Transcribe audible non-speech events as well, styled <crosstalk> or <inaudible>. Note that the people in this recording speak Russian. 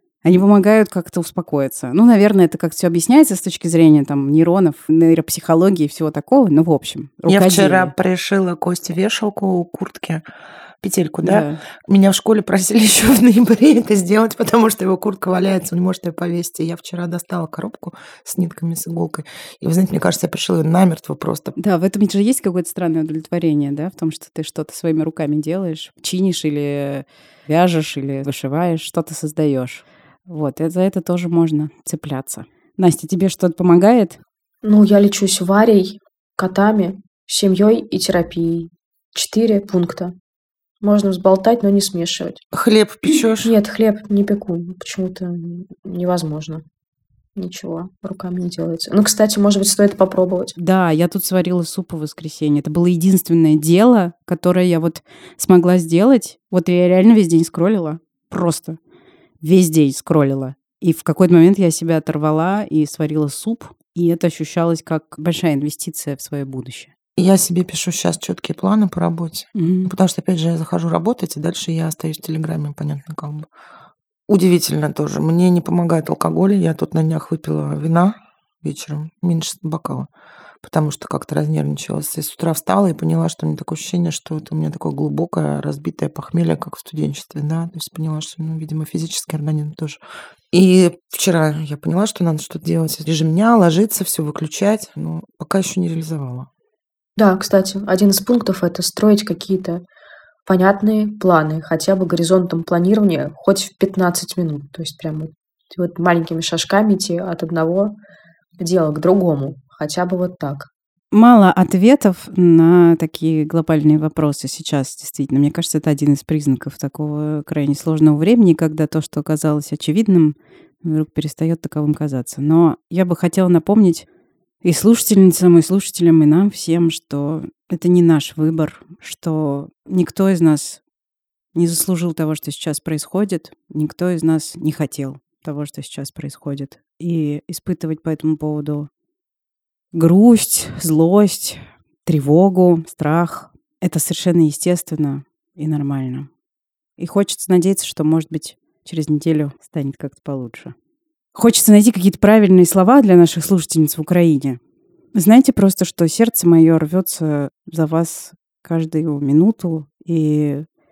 они помогают как-то успокоиться. Ну, наверное, это как все объясняется с точки зрения там нейронов, нейропсихологии и всего такого. Ну, в общем, Я вчера пришила Косте вешалку у куртки петельку, да? да? Меня в школе просили <laughs> еще в ноябре это сделать, потому что его куртка валяется, он не может ее повесить. И я вчера достала коробку с нитками, с иголкой. И, вы знаете, мне кажется, я пришила ее намертво просто. Да, в этом же есть какое-то странное удовлетворение, да, в том, что ты что-то своими руками делаешь, чинишь или вяжешь, или вышиваешь, что-то создаешь. Вот, и за это тоже можно цепляться. Настя, тебе что-то помогает? Ну, я лечусь варей, котами, семьей и терапией. Четыре пункта. Можно взболтать, но не смешивать. Хлеб <clears throat> печешь? Нет, хлеб не пеку. Почему-то невозможно. Ничего, руками не делается. Ну, кстати, может быть, стоит попробовать. Да, я тут сварила суп в воскресенье. Это было единственное дело, которое я вот смогла сделать. Вот я реально весь день скроллила. Просто. Весь день скроллила. И в какой-то момент я себя оторвала и сварила суп. И это ощущалось как большая инвестиция в свое будущее. Я себе пишу сейчас четкие планы по работе. Мгм. Потому что, опять же, я захожу работать, и дальше я остаюсь в Телеграме, понятно, как бы. Удивительно тоже. Мне не помогает алкоголь. Я тут на днях выпила вина вечером, меньше бокала, потому что как-то разнервничалась. И с утра встала и поняла, что у меня такое ощущение, что это у меня такое глубокое разбитое похмелье, как в студенчестве, да. То есть поняла, что, ну, видимо, физический организм тоже. И вчера я поняла, что надо что-то делать. Режим дня, ложиться, все выключать, но пока еще не реализовала. Да, кстати, один из пунктов это строить какие-то понятные планы, хотя бы горизонтом планирования хоть в 15 минут. То есть прям вот, вот маленькими шажками идти от одного дела к другому. Хотя бы вот так. Мало ответов на такие глобальные вопросы сейчас, действительно. Мне кажется, это один из признаков такого крайне сложного времени, когда то, что казалось очевидным, вдруг перестает таковым казаться. Но я бы хотела напомнить и слушательницам, и слушателям, и нам всем, что это не наш выбор, что никто из нас не заслужил того, что сейчас происходит, никто из нас не хотел того, что сейчас происходит. И испытывать по этому поводу грусть, злость, тревогу, страх — это совершенно естественно и нормально. И хочется надеяться, что, может быть, через неделю станет как-то получше. Хочется найти какие-то правильные слова для наших слушательниц в Украине. Знаете просто, что сердце мое рвется за вас каждую минуту, и